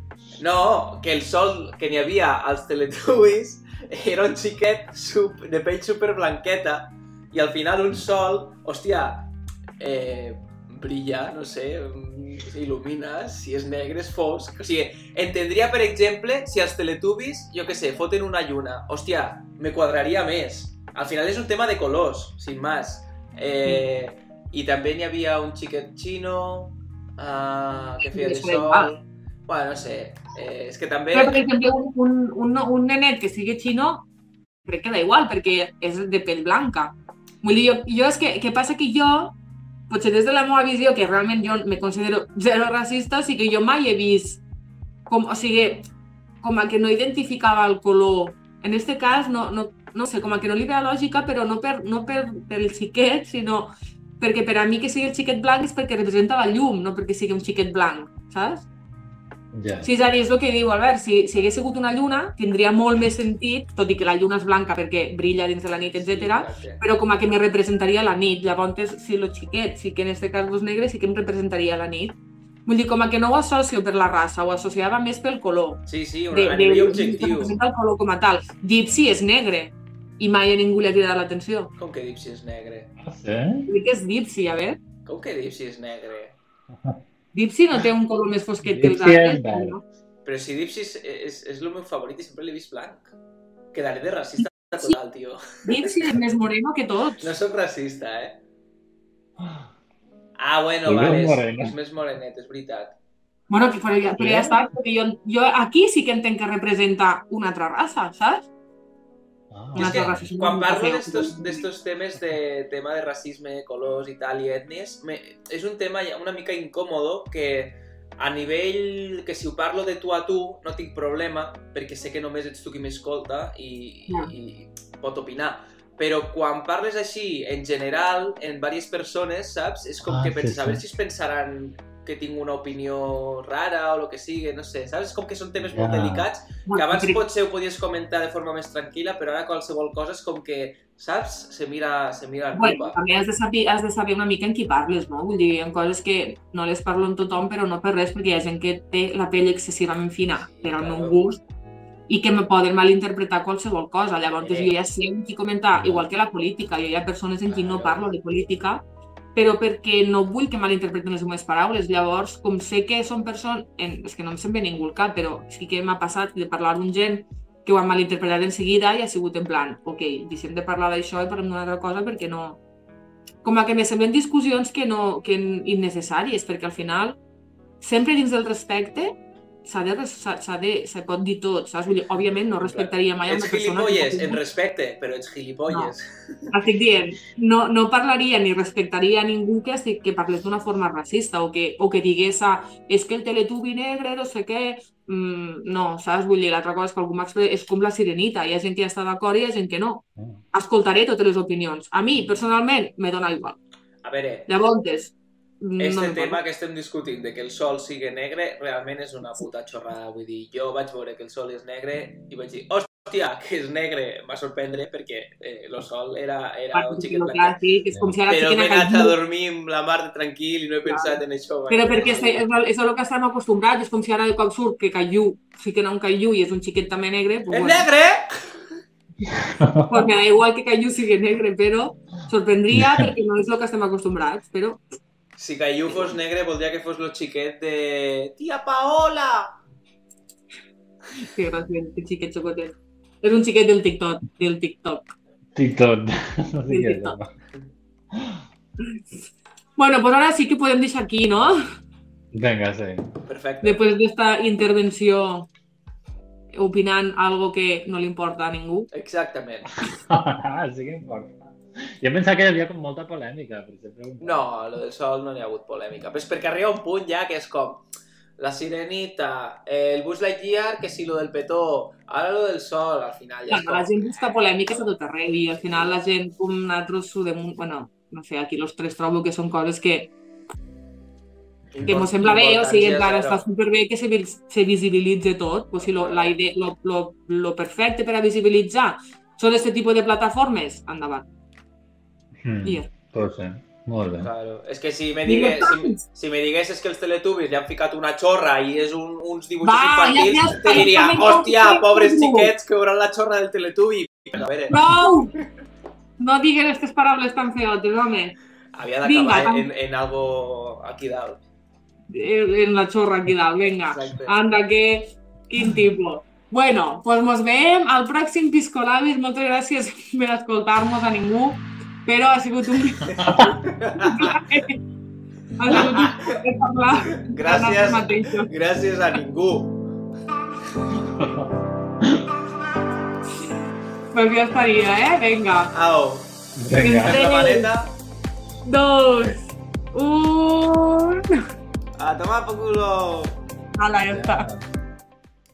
no, que el sol que n'hi havia als Teletubbies era un xiquet sup, de pell super blanqueta i al final un sol, hòstia, eh, brilla, no sé, mm, il·lumina, si és negre és fosc. O sigui, entendria, per exemple, si els Teletubbies, jo que sé, foten una lluna. Hòstia, me quadraria més. Al final és un tema de colors, sin más. Eh, I també n'hi havia un xiquet xino uh, que feia de sol... Bueno, no sé, eh, és que també... Però, per exemple, un, un, un, nenet que sigui xino, crec que da igual, perquè és de pell blanca. Vull dir, jo, jo és que, que passa que jo, potser des de la meva visió, que realment jo me considero zero racista, sí que jo mai he vist, com, o sigui, com a que no identificava el color. En este cas, no, no, no sé, com a que no li veia lògica, però no per, no per, per el xiquet, sinó perquè per a mi que sigui el xiquet blanc és perquè representa la llum, no perquè sigui un xiquet blanc, saps? Ja. Sí, és a dir, és el que diu Albert, si, si hagués sigut una lluna, tindria molt més sentit, tot i que la lluna és blanca perquè brilla dins de la nit, etc. Exacte. però com a que me representaria la nit. Llavors, si lo xiquet, sí que en este cas és negre, sí que em representaria la nit. Vull dir, com a que no ho associo per la raça, ho associava més pel color. Sí, sí, un, De, a de, nivell objectiu. representa el color com a tal. Gypsy és negre i mai a ningú li ha cridat l'atenció. Com que Dipsy és negre? Ah, sí? Dic que és Gypsy, a veure. Com que Dipsy és negre? Gypsy no té un color més fosquet que els altres. no? Però si Dipsy és, és, és el meu favorit i sempre l'he vist blanc. Quedaré de racista total, tio. Gypsy és més moreno que tots. No sóc racista, eh? Ah, bueno, Molt vale, és, moreno. és més morenet, és veritat. Bueno, que, però, ja, però ja està, perquè jo, jo aquí sí que entenc que representa una altra raça, saps? Ah. És que quan parlo d'estos d'estos temes de tema de racisme, colors i tal, i ètnies, me, és un tema una mica incòmodo que a nivell que si ho parlo de tu a tu no tinc problema perquè sé que només ets tu qui m'escolta i, Ja. i, i pot opinar però quan parles així en general, en diverses persones, saps? És com Ah, que sí, penses, a sí. veure si es pensaran que tinc una opinió rara o el que sigui, no sé, saps? És com que són temes molt Ja. delicats que abans potser ho podies comentar de forma més tranquil·la, però ara qualsevol cosa és com que, saps? Se mira, se mira en Bueno, també has de, saber, has de saber una mica en qui parles, no? Vull dir, en coses que no les parlo amb tothom, però no per res, perquè hi ha gent que té la pell excessivament fina, Sí, però amb claro. un gust, i que me poden malinterpretar qualsevol cosa. Llavors, Eh. jo ja sé amb qui comentar, igual que la política. Jo hi ha persones en qui no parlo de política, però perquè no vull que malinterpreten les meves paraules. Llavors, com sé que són persones... En, és que no em bé ningú el cap, però sí que m'ha passat de parlar amb gent que ho han malinterpretat en seguida i ha sigut en plan, ok, deixem de parlar d'això i parlem d'una altra cosa perquè no... Com a que me semblen discussions que no, que innecessàries, perquè al final, sempre dins del respecte, s'ha de, s'ha de, se pot dir tot, saps? Vull dir, òbviament no respectaria mai a Ets una persona... gilipolles, que- en respecte, però ets gilipolles. estic dient, no, no parlaria ni respectaria a ningú que, estic, que parlés d'una forma racista o que, o que digués ah, és que el teletubi negre, no sé què... Mm, no, saps? Vull dir, l'altra cosa és que algú m'expressa... És com la sirenita, hi ha gent que hi està d'acord i hi ha gent que no. Ah. Escoltaré totes les opinions. A mi, personalment, me dona igual. A veure, Llavors, este no tema que estem discutint de que el sol sigui negre realment és una puta xorrada. Vull dir, jo vaig veure que el sol és negre i vaig dir, hòstia, que és negre. Em va sorprendre perquè eh, el sol era, era un xiquet blanc. sí, que és com si ara Però m'he a anat a dormir amb la mar de tranquil i no he pensat en això. Però perquè és, és, és el que estem acostumbrats, és com si ara de cop surt que Caillou, fiquen a un Caillou i és un xiquet també negre, pues, És bueno, negre! pues me da igual que Caillou sigui negre, però sorprendria perquè no és el que estem acostumbrats, però Si Caillou fos negre, voldria que fos el xiquet de... Tia Paola! que gràcies, que xiquet xocotet. És un xiquet del TikTok, del TikTok. TikTok. No sé. TikTok. Bueno, pues ahora sí que podem deixar aquí, ¿no? Vinga, sí. Perfecte. Después de esta intervenció opinant algo que no li importa a ningú. Exactament. sí que importa. Jo pensava que hi havia com molta polèmica, per sempre. No, lo del sol no n'hi ha hagut polèmica. Però és perquè arriba un punt ja que és com la sirenita, eh, el Buzz Lightyear, que si lo del petó, ara lo del sol, al final ja és La com... gent busca polèmiques a tot arreu i al final la gent, com nosaltres, ho dem... bueno, no sé, aquí los tres trobo que són coses que, que mos sembla bé, o sigui, en plan, està superbé que se, se visibilitze tot. Pues si lo, la idea, lo, lo, lo perfecte per a visibilitzar són aquest tipus de plataformes, endavant. Hmm. I ja. Pot ser. Molt bé. Claro. És que si me, digues, si, si me diguessis que els Teletubbies li han ficat una xorra i és un, uns dibuixos Va, ja- infantils, ja està, te diria, ja hòstia, ja pobres ja xiquets que veuran la xorra del Teletubi. A veure, Prou! No digues aquestes paraules tan feotes, home. Havia d'acabar en, en algo aquí dalt. Eh, En la xorra aquí dalt, vinga. Exacte. Anda, que... Quin tipus. Bueno, doncs mos veiem al pròxim Piscolabis. Moltes gràcies per escoltar-nos a ningú, però ha sigut un... ha sigut un parlar Gràcies. Gràcies a ningú. Pues ja estaria, eh? Vinga. Au, Vinga. fem la maneta. Dos, un... A tomar por culo. Ala, ja està.